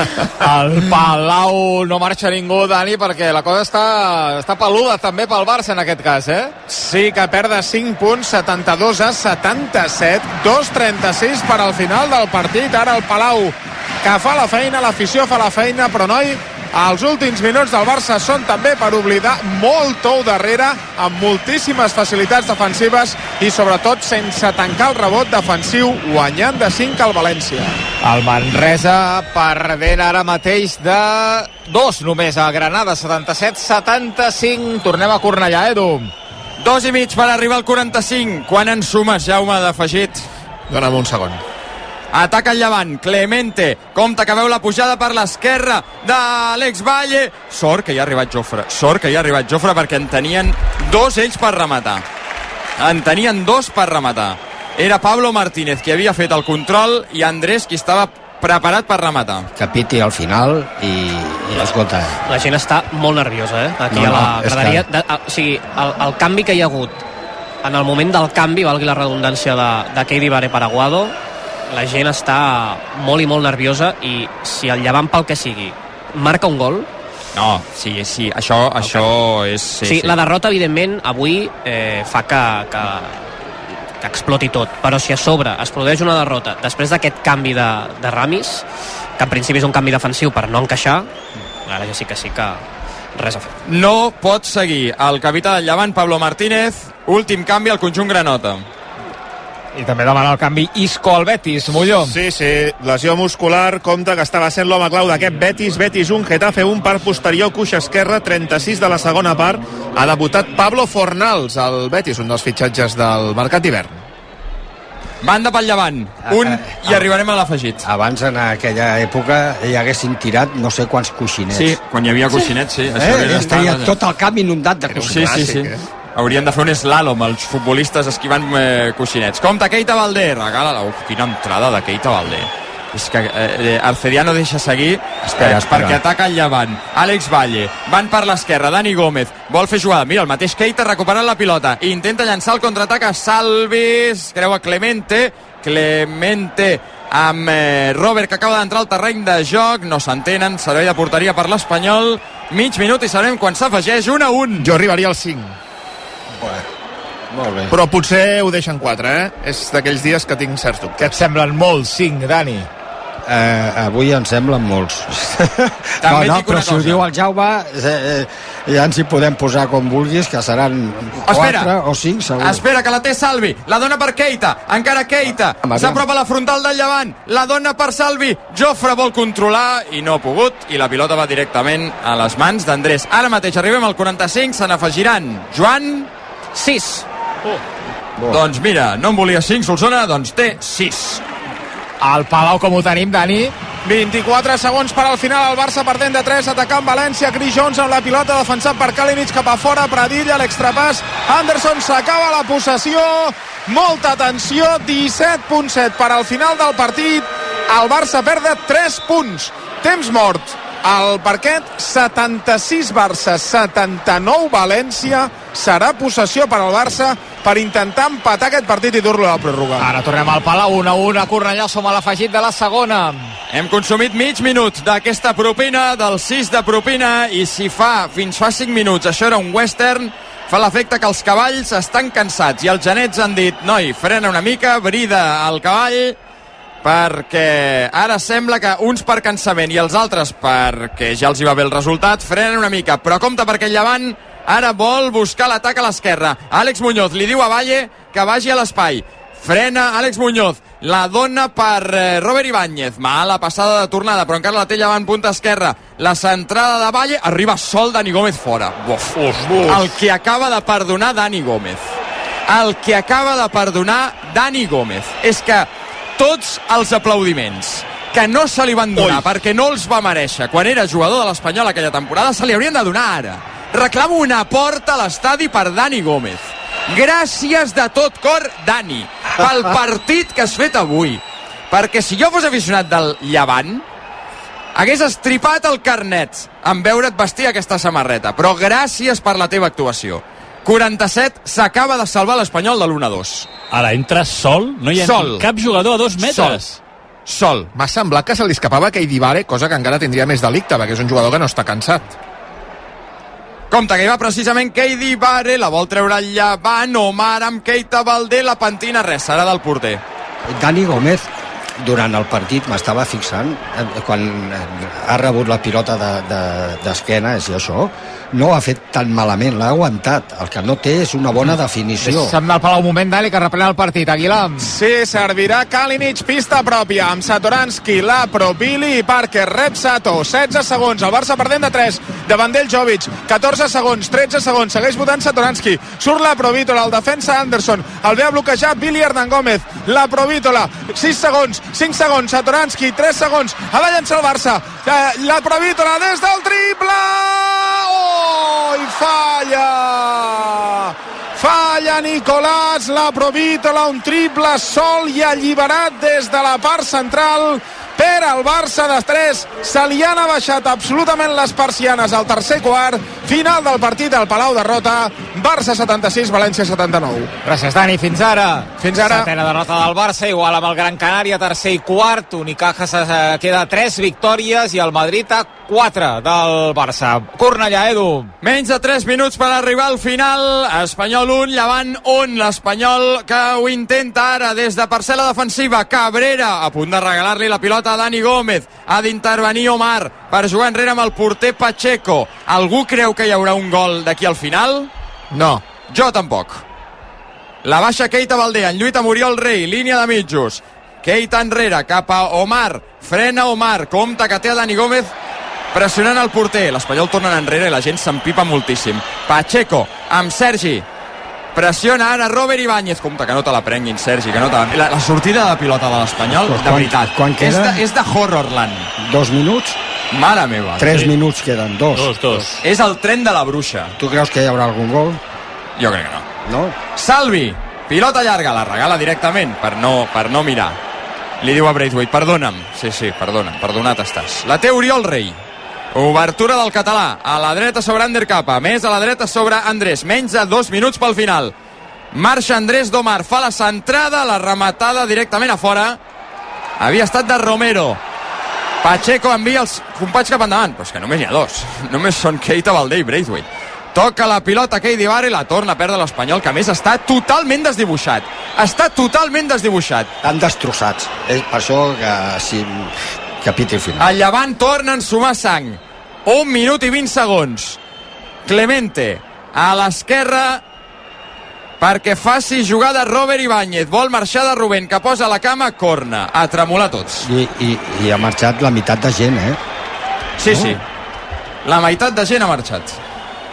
Al Palau no marxa ningú, Dani, perquè la cosa està, està peluda també pel Barça en aquest cas, eh? Sí, que perd de 5 punts, 72 a 77, 2'36 per al final del partit. Ara el Palau que fa la feina, l'afició fa la feina, però noi, els últims minuts del Barça són també per oblidar molt tou darrere, amb moltíssimes facilitats defensives i sobretot sense tancar el rebot defensiu, guanyant de 5 al València. El Manresa perdent ara mateix de dos només a Granada, 77-75. Tornem a Cornellà, Edu. Dos i mig per arribar al 45. Quan en sumes, Jaume, d'afegit? Dóna'm un segon. Ataca el llevant, Clemente, compte que veu la pujada per l'esquerra d'Àlex Valle. Sort que hi ha arribat Jofre, sort que hi ha arribat Jofre perquè en tenien dos ells per rematar. En tenien dos per rematar. Era Pablo Martínez qui havia fet el control i Andrés qui estava preparat per rematar. que piti al final i, i escolta, La gent està molt nerviosa, eh? Aquí No, a la no, graderia. que- De, a, o sigui, el, el canvi que hi ha hagut en el moment del canvi, valgui la redundància de, de Keidi Bare Paraguado, la gent està molt i molt nerviosa i si el llevant pel que sigui marca un gol, No, sí, sí, això, això és... Sí, sí, sí. la derrota, evidentment, avui eh, fa que, que, que exploti tot. Però si a sobre es produeix una derrota després d'aquest canvi de, de Ramis, que en principi és un canvi defensiu per no encaixar, ara ja sí que sí que res a fer. No pot seguir el capità del Llevant, Pablo Martínez. Últim canvi al conjunt granota. I també demana el canvi Isco al Betis, Molló. Sí, sí, lesió muscular, compte que estava sent l'home clau d'aquest Betis, Betis 1, Getafe 1, part posterior, cuixa esquerra, 36 de la segona part, ha debutat Pablo Fornals, al Betis, un dels fitxatges del mercat d'hivern. Banda pel Llevant. Un i arribarem a l'afegit. abans en aquella època hi haguessin tirat no sé quants coixinets. Sí, quan hi havia coixinets, sí. Això hauria Eh? Estaria tot el camp inundat de Sí, coixinets. sí, sí. Haurien de fer un slalom els futbolistes esquivant eh, coixinets. Compte, Keita Valdé, regala la... Uf, quina entrada de Keita Valdé. És que eh, eh, Arcediano deixa seguir Espera, eh, espera. perquè ataca el llevant. Àlex Valle, van per l'esquerra, Dani Gómez, vol fer jugada. Mira, el mateix Keita recuperant la pilota. Intenta llançar el contraatac a Salvis, creua Clemente, Clemente amb eh, Robert que acaba d'entrar al terreny de joc, no s'entenen, servei de porteria per l'Espanyol, mig minut i sabrem quan s'afegeix 1 a 1. Jo arribaria al 5, Molt bé. però potser ho deixen 4, eh? És d'aquells dies que tinc certs Que dubtes. et semblen molts, 5, Dani. Eh, avui en semblen molts. També no, no, però una si ho diu el Jaume, eh, eh, ja ens hi podem posar com vulguis, que seran 4 Espera. o 5 segur. Espera, que la té Salvi. La dona per Keita. Encara Keita. Home, S'apropa a la frontal del llevant. La dona per Salvi. Jofre vol controlar i no ha pogut. I la pilota va directament a les mans d'Andrés. Ara mateix arribem al 45. Se n'afegiran Joan. 6. Doncs mira, no en volia 5, Solsona, doncs té 6. Al Palau com ho tenim, Dani? 24 segons per al final, el Barça perdent de 3, atacant València, Chris Jones amb la pilota, defensat per Kalinic cap a fora, Pradilla, l'extrapàs, Anderson s'acaba la possessió, molta atenció, 17.7 per al final del partit, el Barça perd de 3 punts, temps mort, al parquet 76 Barça, 79 València, serà possessió per al Barça per intentar empatar aquest partit i dur-lo a la pròrroga. Ara tornem al Palau, 1 a 1 a Cornellà, som a l'afegit de la segona. Hem consumit mig minut d'aquesta propina, del 6 de propina, i si fa, fins fa 5 minuts, això era un western, fa l'efecte que els cavalls estan cansats i els genets han dit, noi, frena una mica, brida el cavall, perquè ara sembla que uns per cansament i els altres perquè ja els hi va bé el resultat, frenen una mica, però compte perquè el llevant ara vol buscar l'atac a l'esquerra. Àlex Muñoz li diu a Valle que vagi a l'espai. Frena Àlex Muñoz, la dona per eh, Robert Ibáñez. Mala passada de tornada, però encara la té llevant punta esquerra. La centrada de Valle, arriba sol Dani Gómez fora. Buf, uf, uf. El que acaba de perdonar Dani Gómez. El que acaba de perdonar Dani Gómez. És que tots els aplaudiments que no se li van donar Ui. perquè no els va mereixer quan era jugador de l'Espanyol aquella temporada se li haurien de donar ara. Reclamo una porta a l'estadi per Dani Gómez. Gràcies de tot cor, Dani, pel partit que has fet avui. Perquè si jo fos aficionat del Llevant, hagués estripat el carnet en veure't vestir aquesta samarreta. Però gràcies per la teva actuació. 47 s'acaba de salvar l'Espanyol de l'1-2. Ara entra sol, no hi ha Sol. cap jugador a dos metres. Sol. M'ha semblat que se li escapava Kei Dibare, cosa que encara tindria més delicte, perquè és un jugador que no està cansat. Compte que hi va precisament Keidi Bare, la vol treure el llevant, Omar amb Keita Valdé, la pentina, res, serà del porter. Dani Gómez durant el partit m'estava fixant eh, quan eh, ha rebut la pilota d'esquena de, de, és això no ho ha fet tan malament, l'ha aguantat. El que no té és una bona definició. Deixa'm al Palau un moment, Dali, que reprèn el partit. Aguilar. Sí, servirà Kalinic, pista pròpia, amb Satoranski, Lapro, Billy i Parker, rep Sato, 16 segons, el Barça perdent de 3, davant d'ell Jovic, 14 segons, 13 segons, segueix votant Satoranski, surt la Provítola, el defensa Anderson, el ve a bloquejar Billy Hernán Gómez, la Provítola, 6 segons, 5 segons, Satoranski, 3 segons, ha de llançar el Barça, la Provítola des del triple, oh, i falla! Falla Nicolàs, la Provítola, un triple sol i alliberat des de la part central per al Barça de 3. Se li han abaixat absolutament les persianes al tercer quart. Final del partit al Palau de Rota. Barça 76, València 79. Gràcies, Dani. Fins ara. Fins ara. Setena derrota del Barça, igual amb el Gran Canària, tercer i quart. Unicaja se queda a 3 victòries i el Madrid a 4 del Barça. Cornellà, Edu. Menys de 3 minuts per arribar al final. Espanyol 1, Llevant 1. L'Espanyol que ho intenta ara des de parcel·la defensiva. Cabrera a punt de regalar-li la pilota a Dani Gómez. Ha d'intervenir Omar per jugar enrere amb el porter Pacheco. Algú creu que hi haurà un gol d'aquí al final? No. Jo tampoc. La baixa Keita Valdé, en lluita Muriel Rei, línia de mitjos. Keita enrere, cap a Omar. Frena Omar, compta que té a Dani Gómez pressionant el porter. L'Espanyol torna enrere i la gent s'empipa moltíssim. Pacheco, amb Sergi. Pressiona ara Robert Ibáñez. Compte que no te la prenguin, Sergi, que no te la... la, la sortida de pilota de l'Espanyol, de quan- veritat, quan és, queda? de, és de Horrorland. dos minuts, Mare meva. tres minuts queden, dos. Dos, dos. És el tren de la bruixa. tu creus que hi haurà algun gol? Jo crec que no. no? Salvi, pilota llarga, la regala directament per no, per no mirar. Li diu a Braithwaite, perdona'm. Sí, sí, perdona, perdonat estàs. La té Oriol Rei. Obertura del català, a la dreta sobre Ander Capa, més a la dreta sobre Andrés, menys de dos minuts pel final. Marxa Andrés Domar, fa la centrada, la rematada directament a fora. Havia estat de Romero. Pacheco envia els companys cap endavant, però és que només hi ha dos. Només són Keita Valdé i Braithwaite. Toca la pilota Keidi Bar i la torna a perdre l'Espanyol, que més està totalment desdibuixat. Està totalment desdibuixat. Estan destrossats. Eh, per això que si capítol final. El Llevant torna a sumar sang. Un minut i 20 segons. Clemente a l'esquerra perquè faci jugada Robert Ibáñez. Vol marxar de Rubén, que posa la cama, corna. A tremolar tots. I, i, I ha marxat la meitat de gent, eh? Sí, sí. La meitat de gent ha marxat.